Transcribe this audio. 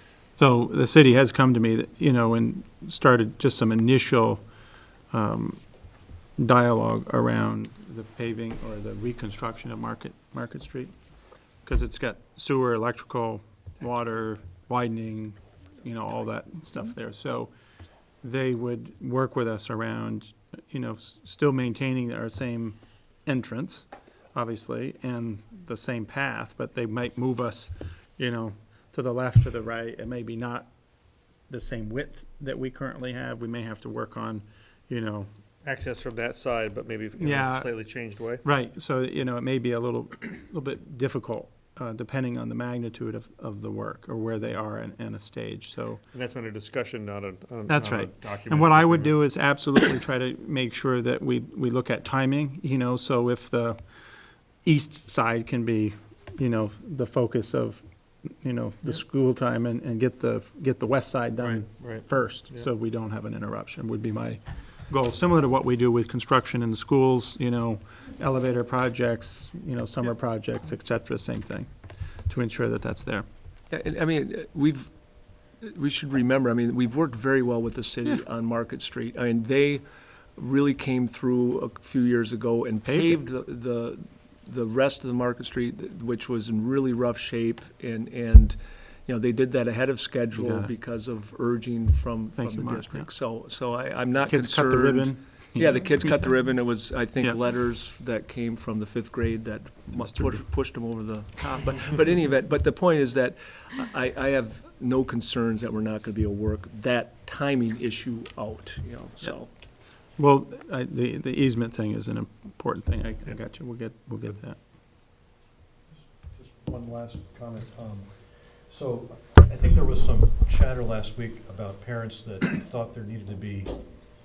So the city has come to me, that you know, and started just some initial um, dialogue around the paving or the reconstruction of Market, Market Street. Because it's got sewer, electrical, water, widening, you know, all that stuff there. So they would work with us around, you know, s- still maintaining our same entrance, obviously, and the same path, but they might move us, you know, to the left or the right, and maybe not the same width that we currently have. We may have to work on, you know, Access from that side, but maybe in Yeah. a slightly changed way. right, so, you know, it may be a little, little bit difficult, uh, depending on the magnitude of, of the work or where they are in, in a stage, so. And that's under discussion, not a, not a- That's not a right. uh, document. And what I would do is absolutely try to make sure that we, we look at timing, you know, so if the east side can be, you know, the focus of, you know, the school time and, and get the, get the west side Right, done right. first, so we don't have an interruption, would be my goal. Similar to what we do with construction in the schools, you know, elevator projects, you know, summer projects, et cetera, same thing, to ensure that that's there. Yeah, and I mean, we've, we should remember, I mean, we've worked very well with the city on Market Street. I mean, they really came through a few years ago and paved Paved the, the, the rest of the Market Street, which was in really rough shape. And, and, you know, they did that ahead of schedule got it. because of urging from, Thank from you, the Mark, district. So, so I, I'm not concerned. Kids cut the ribbon. Yeah, the kids cut the ribbon. It was, I Yeah. think, letters that came from the fifth grade that must push- pushed them over the top. But, but any event, but the point is that I, I have no concerns that we're not going to be able to work that timing issue out, you know, so. Well, I, the, the easement thing is an important thing, I, I got you, we'll get, we'll get that. Just one last comment. Um, So I think there was some chatter last week about parents that thought there needed to be